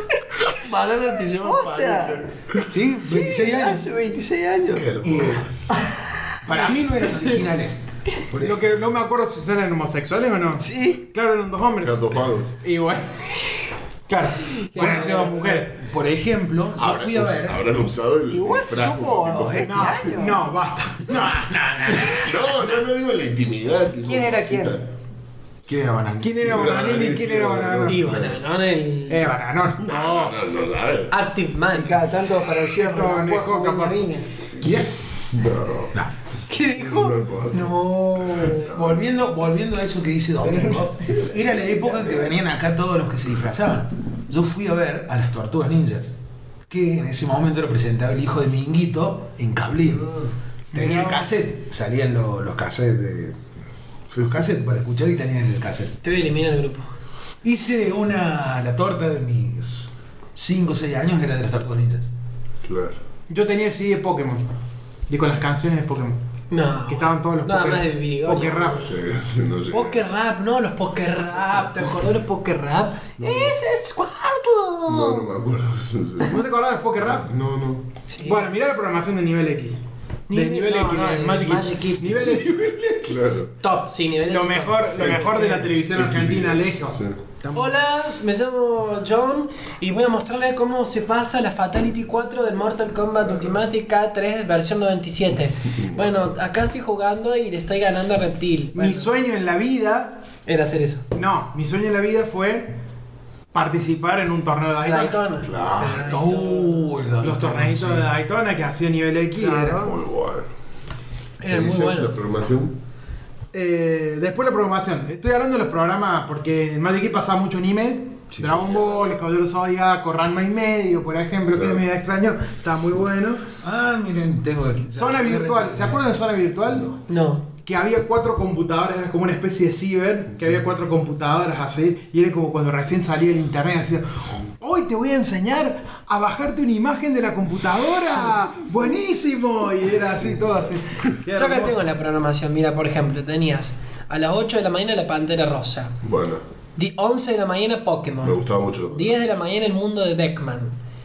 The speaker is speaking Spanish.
Banana te lleva ¡Posta! ¿Sí? 26 años. Hace 26 años. Y, para mí no eran originales. Por Lo que no me acuerdo si son eran homosexuales o no. Sí. Claro, eran dos hombres. Gato pagos. Y bueno. Claro. Bueno, son dos mujeres. Por ejemplo, yo fui a ver. Habrán usado el. Igual el frasco supo, tipo ¿no? fe- Este No, año. no, basta. No, no, No, no. no, no digo la intimidad. tipo, ¿Quién era cosita. quién? ¿Quién era Banana? ¿Quién era Bananini y quién era Bananón? Y Bananón el. Eh, Bananón. No. No, no sabes. Active Man. Y cada tanto aparecía Cierto, un Nejo, cuajo, una capaz. mina. ¿Quién? No. No. ¿Qué No dijo? importa. No. Volviendo, volviendo a eso que dice Domingo, era la época en que venían acá todos los que se disfrazaban. Yo fui a ver a las Tortugas Ninjas, que en ese momento lo presentaba el hijo de Minguito en Cablín. Ah. Tenía el cassette, salían lo- los cassettes de. Los cassettes para escuchar y tenían el cassette. Te voy a eliminar el grupo. Hice una. La torta de mis 5 o 6 años era de las Tortugas Ninjas. Claro. Yo tenía el CD de Pokémon. Y con las canciones de Pokémon. No. Que estaban todos los Nada Poké- más de Vidigoña. Poké Rap. No sé, no sé. Poker Rap, no, los Poker Rap. ¿Te acordás de los Poker Rap? ¡Ese es cuarto! No, no me acuerdo. No sé. ¿No te acordás de Poké Rap? No, no. Sí. Bueno, mirá la programación de nivel X. De Ni- nivel no, X, no, eh, de Magic, Magic X. X. Nivel X. Claro. Top, sí, nivel Lo de- mejor, lo mejor de la televisión argentina, lejos. Sí. Hola, me llamo John y voy a mostrarles cómo se pasa la Fatality 4 del Mortal Kombat Ultimate K3 versión 97. Bueno, acá estoy jugando y le estoy ganando a Reptil. Mi Bueno, sueño en la vida. era hacer eso. No, mi sueño en la vida fue participar en un torneo de Daytona. Daytona. No, Los torneitos de Daytona que hacía nivel X. era- Muy bueno. Era ¿Te muy dicen bueno. La formación. Eh, después la programación. Estoy hablando de los programas porque en Magic Kid pasaba mucho anime. Sí, Dragon sí. Ball, El Caballero Zodíaco, Ranma y medio, por ejemplo, Claro. que me da extraño. Está muy bueno. Ah, miren, tengo aquí. Zona virtual. ¿Se acuerdan de Zona virtual? No. Que había cuatro computadoras, era como una especie de ciber, que había cuatro computadoras así, y era como cuando recién salía el internet, hacía, hoy te voy a enseñar a bajarte una imagen de la computadora, buenísimo, y era así, todo así. Qué Yo acá hermoso. tengo la programación, mira, por ejemplo, tenías a las 8 de la mañana la Pantera Rosa, Bueno, di- 11 de la mañana me Pokémon, gustaba mucho. 10 de la mañana el mundo de Beckman,